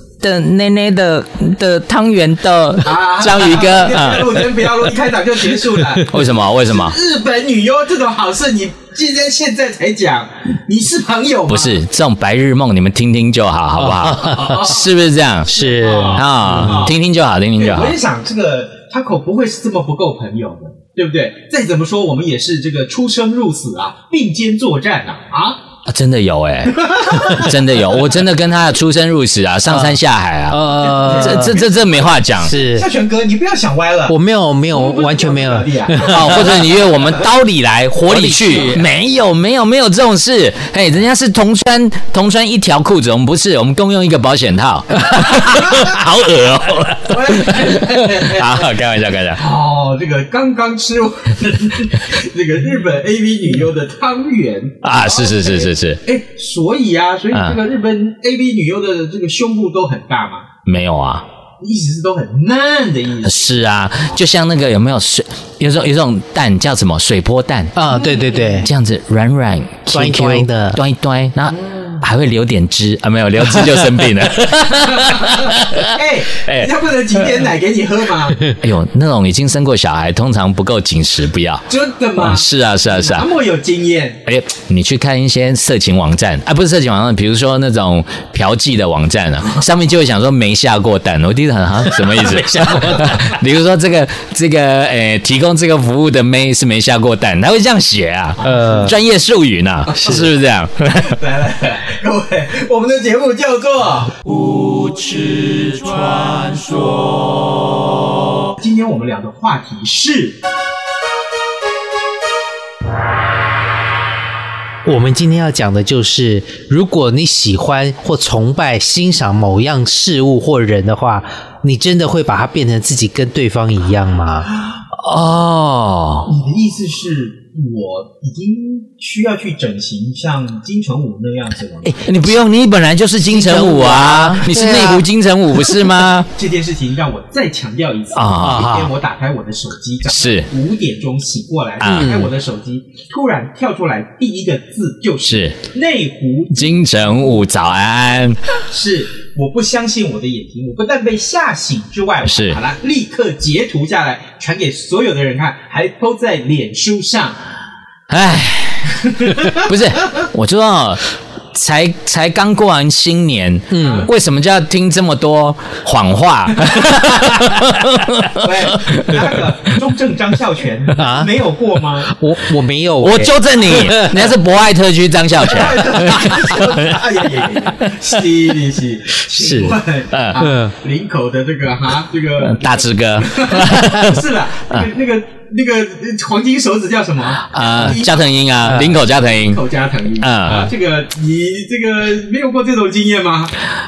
的奶奶的的汤圆的啊章鱼 哥不啊要，录先不要录，一开场就结束了。为什么？为什么？日本女优这种好事，你今天现在才讲，你是朋友吗？不是这种白日梦，你们听听就好，好不 好？是不是这样？是嗯哎啊，听听就好，听听对，就好我。也想这个 Taco 不会是这么不够朋友的，对不对？再怎么说，我们也是这个出生入死啊，并肩作战啊啊！啊真的有哎， 真的有，我真的跟他的出生入死啊，上山下海啊，呃，这这这这没话讲。是夏泉哥，你不要想歪了，我没有没有我们不是完全没有表弟啊 哦，或者你约我们刀里来火里去，没有没有没有这种事，嘿，人家是同穿同穿一条裤子，我们不是，我们共用一个保险套， 好恶哦、 好，开玩笑，开玩笑。哦，这个刚刚吃完这个日本 AV 女优的汤圆啊，是是是是是，哎，所以啊，所以这个日本 AV 女优的这个胸部都很大嘛，没有啊，意思是都很嫩的意思。 是啊，就像那个有没有水，有种有种蛋叫什么水波蛋，啊，对对对，这样子软软 Q 端一 Q 端的嗯端一端，然后还会留点汁啊，没有留汁就生病 了。哎，哎人家不能挤点奶给你喝吗？哎呦，那种已经生过小孩，通常不够紧实，不要。真的吗？ 是啊，是啊，是啊那。么有经验哎，你去看一些色情网站啊，不是色情网站，比如说那种嫖妓的网站 啊，上面就会想说没下过蛋，我第一想啊，什么意 思？没下过蛋， 比如说这个这个诶，提供这个服务的妹是没下过蛋，他会这样写啊，呃专业术语呢， 是不是这样？来来来， 各位，我们的节目叫做《无耻传说》。今天我们聊的话题是，我们今天要讲的就是，如果你喜欢或崇拜、欣赏某样事物或人的话，你真的会把它变成自己跟对方一样吗？哦，你的意思是我已经需要去整形，像金城武那样子了吗？哎你不用，你本来就是金城武啊，你是对内啊湖金城武不是吗？这件事情让我再强调一次啊啊有一啊天我打开我的手机，早是上五点钟醒过来，打啊开我的手机，突然跳出来第一个字就是是内湖金城武，早安。是，我不相信我的眼睛，我不但被吓醒之外，我是把它立刻截图下来，传给所有的人看，还 PO 在脸书上。唉，不是，我知道，才才刚过完新年，嗯，为什么就要听这么多谎话？对，那个中正张孝全啊没有过吗？我我没有、我哎纠正你，人家是博爱特区张孝全， 哎呀呀呀！是是是，请问嗯啊，林口的这个哈，这个大志哥，不是啦，那个那个那个黄金手指叫什么？呃，林加藤鹰啊，林口加藤鹰，口加藤鹰嗯啊，这个你这个没有过这种经验吗？